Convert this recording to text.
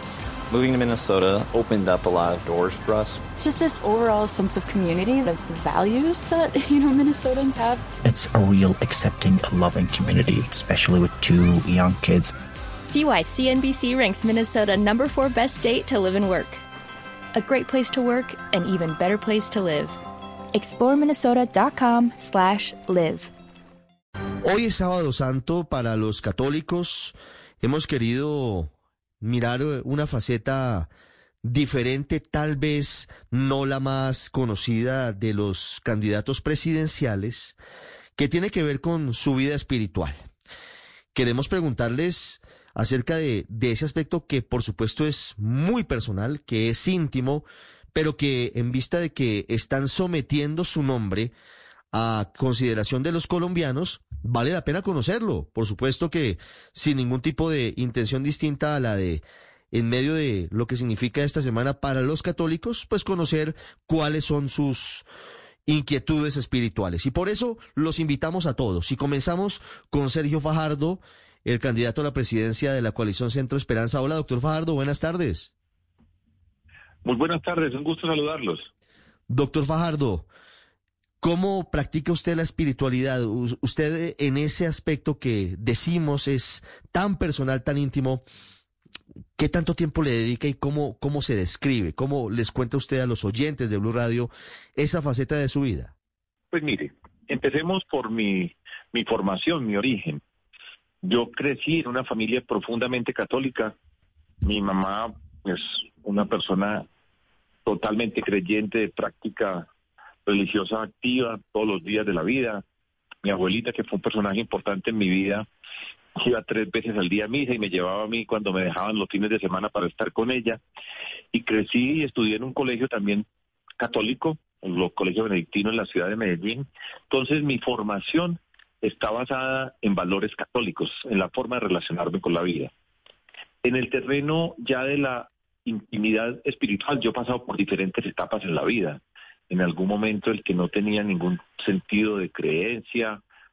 Moving to Minnesota opened up a lot of doors for us. Just this overall sense of community, the values that, you know, Minnesotans have. It's a real accepting, loving community, especially with two young kids. See why CNBC ranks Minnesota number four best state to live and work. A great place to work, an even better place to live. ExploreMinnesota.com slash live. Hoy es sábado santo para los católicos. Hemos querido mirar una faceta diferente, tal vez no la más conocida de los candidatos presidenciales, que tiene que ver con su vida espiritual. Queremos preguntarles acerca de, de ese aspecto que por supuesto es muy personal, que es íntimo, pero que en vista de que están sometiendo su nombre a consideración de los colombianos, vale la pena conocerlo. Por supuesto que sin ningún tipo de intención distinta a la de en medio de lo que significa esta semana para los católicos, pues conocer cuáles son sus inquietudes espirituales. Y por eso los invitamos a todos. Y comenzamos con Sergio Fajardo, el candidato a la presidencia de la coalición Centro Esperanza. Hola, doctor Fajardo, buenas tardes. Muy buenas tardes, un gusto saludarlos. Doctor Fajardo, ¿cómo practica usted la espiritualidad? Usted en ese aspecto que decimos es tan personal, tan íntimo, ¿qué tanto tiempo le dedica y cómo, cómo se describe? ¿Cómo les cuenta usted a los oyentes de Blue Radio esa faceta de su vida? Pues mire, empecemos por mi, mi formación, mi origen. Yo crecí en una familia profundamente católica. Mi mamá es una persona totalmente creyente de práctica religiosa activa todos los días de la vida. Mi abuelita, que fue un personaje importante en mi vida, iba tres veces al día a misa y me llevaba a mí cuando me dejaban los fines de semana para estar con ella. Y crecí y estudié en un colegio también católico, en el Colegio Benedictino en la ciudad de Medellín. Entonces mi formación está basada en valores católicos, en la forma de relacionarme con la vida. En el terreno ya de la intimidad espiritual, yo he pasado por diferentes etapas en la vida. En algún momento el que no tenía ningún sentido de creencia,